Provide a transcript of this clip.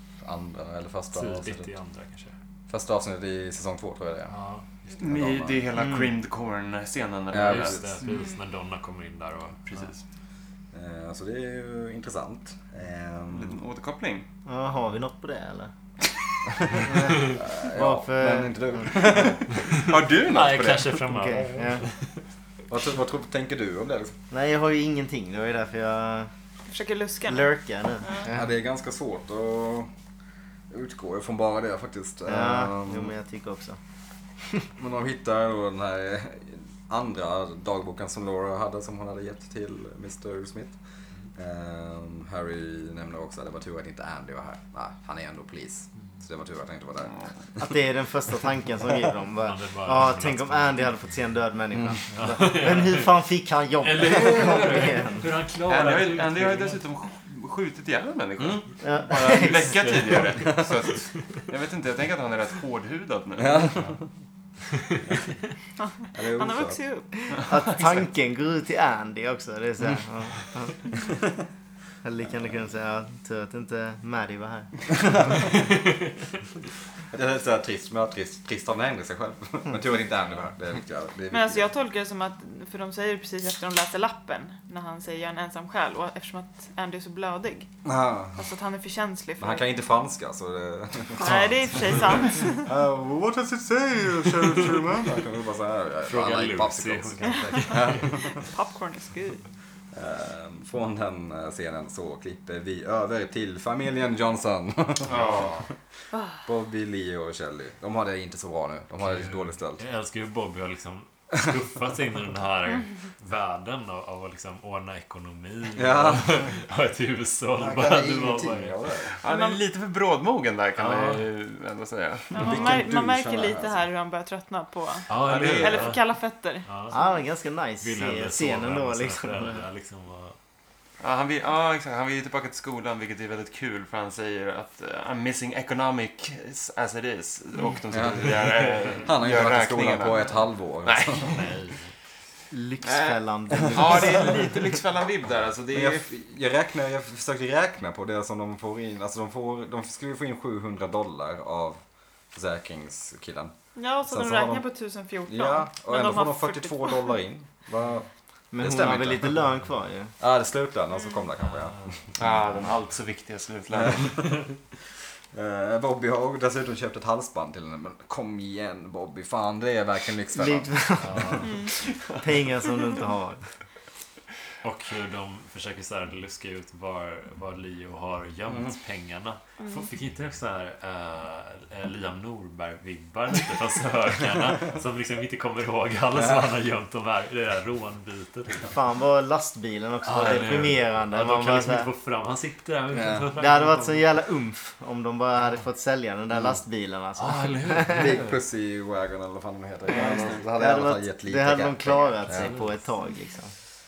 andra eller första Tidigt i avsnittet. andra kanske? Första avsnittet i säng två tror jag det är. Ja, just det. Madonna. Med det är hela Mm. creamed corn-scenen. när Ja, det just det. är- Precis när Donna kommer in där och... Precis. Eh, Så det är ju intressant. Ehm, Liten återkoppling. Ja, har vi något på det eller? eh, Varför- Ja, men inte du. Har du något Nej, på det? kanske framöver. Okej. ja. vad, tror- vad tror, tänker du om det? Liksom? Nej, jag har ju ingenting. Det var ju därför jag Jag försöker luska nu. lurkar nu. Ja, det är ganska svårt att utgå från bara det faktiskt. Ja, Ehm, jo, men jag tycker också. Men de hittar då den här eh, andra dagboken som Laura hade som hon hade gett till Mr Smith. Ehm, Harry nämner också att det var tur att inte Andy var här. Nej, han är ändå polis. Så det var tur att han inte var där. Att det är den första tanken som ger dem. Ja, Bara, det är bara- ja, tänk om Andy hade fått se en död människa. Men hur fan fick han jobb? Eller Kom igen. hur? Hur han Andy har klarar ju- Andy har ju utbildningen. dessutom sk- skjutit ihjäl en människa. Ja. Bara en vecka tidigare. Så att, jag vet inte, jag tänker att han är rätt hårdhudad nu. Ja, det är Han har oklart. vuxit upp. Att tanken går ut till Andy också. Det är så här, Mm. ja, ja. Eller lika gärna kunna säga, ja, tur att inte Maddie var här. Det är så här trist, men jag är trist, trist av hängde sig själv. Men tur att inte Andy var här. Det är viktigare. Det är Men alltså jag viktigare. tolkar det som att, för de säger precis efter de läser lappen, när han säger jag är en ensam själ, och eftersom att Andy är så blödig. Ah, Alltså att han är för känslig för... Men han kan ju inte franska så det... Nej, det är i och för sig sant. Uh, what does it say, Sheriff Truman? Han kan väl bara säga... Fråga "I like Lucy, popsicles." hon kan Popcorn is good. Ehm, Från den eh, scenen så klipper vi över till familjen Johnson. Ja. Bobby, Leo och Shelley. De har det inte så bra nu. De har det lite dåligt ställt. Jag älskar hur Bobby har liksom skuffat sig in i den här världen av, av att liksom ordna ekonomi Ja. och ha ett hushåll. Han Bara, kan du var bara, ingenting av det. Han är lite för brådmogen där kan Ja. man ju ändå säga. Ja, man, Vilken mär, douche man han märker är, lite alltså. här hur han börjar tröttna på... ja, eller hur? Eller för kalla fötter. Ja. Ja, det är ganska nice Vill se hellre sova scenen med då sina liksom. föräldrar, liksom och, Ja, han vill, ja, exakt. Han vill ju tillbaka till skolan, vilket är väldigt kul, för han säger att eh, I'm missing economic as it is. Och de sitter och gör, eh, Han har inte gör varit i skolan räkningarna. på ett halvår. Nej. nej. Lyxfällan. Ja, det är lite Lyxfällan-vibb där. Alltså, Men det jag, är... jag, räknar, jag försökte räkna på det som de får in. Alltså de, får, de skulle ju få in 700 dollar av försäkringskillen. Ja, så Sen de så har räknar de- på 1014. Ja, och men ändå får har de 42 dollar in. Va? Men Det hon stämmer har väl inte. lite lön kvar ju. Ja, det är slutlönen som kom där kanske. Ja. Ah, den allt så viktiga slutländen. Eh, Bobby har dessutom köpt ett halsband till henne. Men kom igen Bobby, fan det är verkligen Lyxfällan. Lyxfällan. Pengar som du inte har. Och hur de försöker så här luska ut var, var Leo har gömt pengarna. Mm. F- Mm. Fick inte det så här eh, eh, Liam Norberg-vibbar lite från sökarna? som liksom inte kommer ihåg alls var han har gömt de här, det där rånbytet. Liksom. Fan vad lastbilen också var eller hur? deprimerande. Ja, Man de kan bara liksom så inte här- få fram, han sitter där. Ja. Det hade varit så jävla umf om de bara hade fått sälja den Mm. där lastbilen alltså. Ja, eller hur? Big Pussy Wagon eller vad fan den heter. Det hade Det i hade, alla fall varit, gett det lite hade de gap. klarat sig Ja. på ett tag liksom.